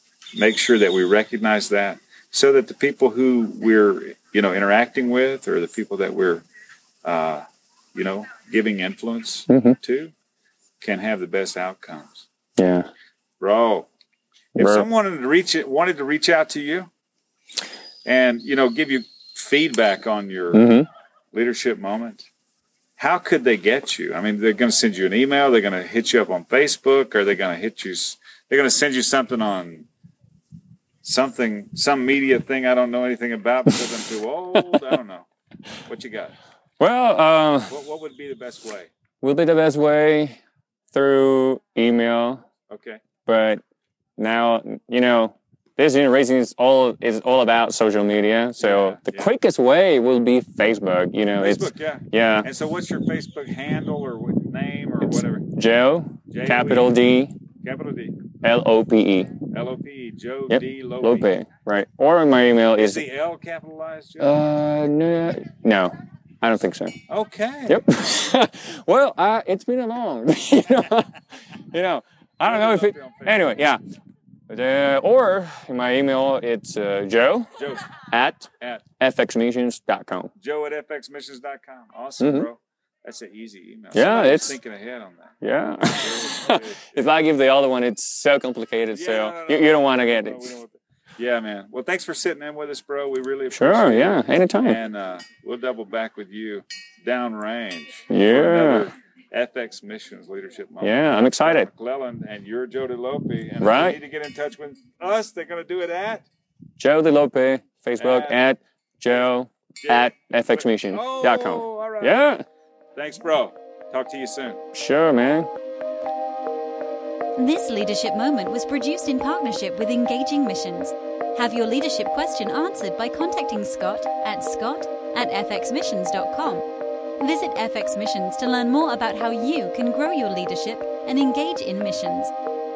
make sure that we recognize that, so that the people who we're you know interacting with, or the people that we're uh, you know giving influence Mhm. to, can have the best outcomes. Yeah. Bro, if Bro. someone wanted to reach it, wanted to reach out to you, and you know, give you feedback on your hmm leadership moment, how could they get you? I mean, they're going to send you an email. They're going to hit you up on Facebook. Are they going to hit you? s- They're going to send you something on something, some media thing I don't know anything about because I'm too old. I don't know. What you got? Well, uh, What, what would be the best way? will be the best way through email, Okay. but now you know this generation is all is all about social media. So Yeah, the yeah. quickest way will be Facebook. You know, it's Facebook, yeah. yeah, And so, what's your Facebook handle or what name or It's- whatever? Joe J O E. capital D Capital D. L O P E L O P Joe Yep, D Lope. Lope right. Or my email Is is the L capitalized? Joe? uh no no. I don't think so. okay. Uh, Yep. well, uh, it's been a long. you, know, you know, I don't know if it. Anyway, yeah. The, or in my email, it's uh, Joe Joe at at fxmissions.com. Joe at fxmissions.com. Awesome, Mhm. bro. That's an easy email. Yeah, Somebody's it's- thinking ahead on that. Yeah. if I give the other one, it's so complicated. Yeah, so no, no, no. you, you don't want to get No, we it. don't want that. Yeah, man. Well, thanks for sitting in with us, bro. We really appreciate Sure. it. Yeah. Anytime. And uh, we'll double back with you downrange. for Yeah. another FX Missions Leadership Moment. Yeah. I'm excited. McClellan and you're Joe DeLope. And Right. if you need to get in touch with us, they're going to do it at Joe DeLope, Facebook At- at Joe J- at fxmissions.com. Oh, all right. Yeah. Thanks, bro. Talk to you soon. Sure, man. This leadership moment was produced in partnership with Engaging Missions. Have your leadership question answered by contacting Scott at scott at fxmissions.com. Visit FX Missions to learn more about how you can grow your leadership and engage in missions.